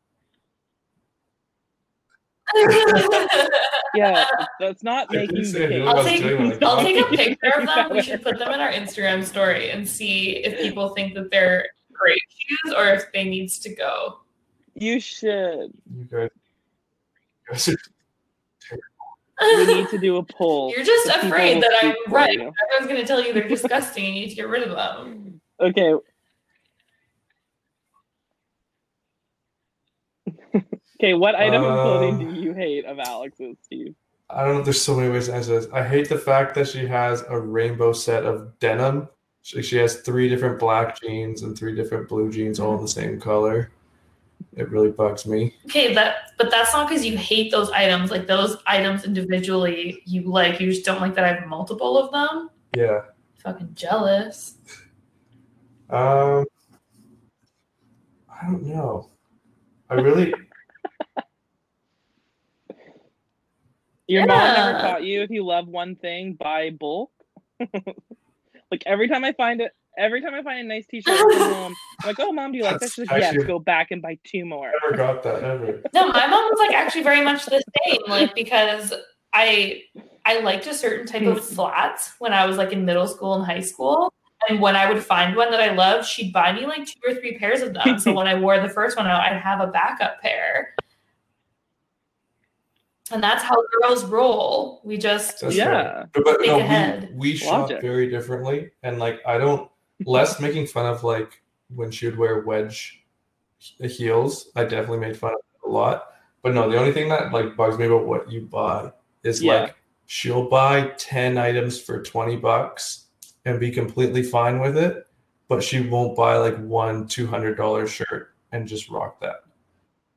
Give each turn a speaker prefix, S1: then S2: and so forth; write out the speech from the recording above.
S1: Yeah, that's not
S2: I
S1: making
S2: didn't
S1: the
S2: say I knew
S1: case.
S2: what I
S3: I'll take,
S2: I
S3: I'll take a picture of them. We should put them in our Instagram story and see if people think that they're great shoes or if they needs to go.
S1: You should.
S2: You guys, you guys are
S1: We need to do a poll.
S3: You're just
S1: so
S3: afraid that I'm right.
S1: you.
S3: Everyone's gonna tell you they're disgusting and you need to get rid of them.
S1: Okay. okay, what item of clothing do uh, you hate of Alex's, Steve?
S2: I don't know. There's so many ways to answer this. I hate the fact that she has a rainbow set of denim. She, she has three different black jeans and three different blue jeans, all in the same color. It really bugs me.
S3: Okay, that but that's not because you hate those items. Like those items individually you like. You just don't like that I have multiple of them.
S2: Yeah.
S3: Fucking jealous.
S2: Um. I don't know. I really.
S1: Your mom never taught you if you love one thing, buy bulk. like every time I find it, every time I find a nice T-shirt at home, I'm like, "Oh, mom, do you like this?" She's like, "Yes,
S2: Actually-
S1: go back and buy two more."
S2: never got that ever.
S3: No, my mom was like actually very much the same. Like because I I liked a certain type of hmm. flats when I was like in middle school and high school. And when I would find one that I loved, she'd buy me like two or three pairs of them. so when I wore the first one out, I'd have a backup pair. And that's how girls roll. We just
S2: That's
S1: Yeah.
S2: right. But, but no, we, we shop
S1: Logic.
S2: very differently. And like, I don't, less making fun of like when she would wear wedge heels. I definitely made fun of it a lot. But no, the only thing that like bugs me about what you buy is
S1: Yeah.
S2: like she'll buy 10 items for 20 bucks and be completely fine with it. But she won't buy like one $200 shirt and just rock that.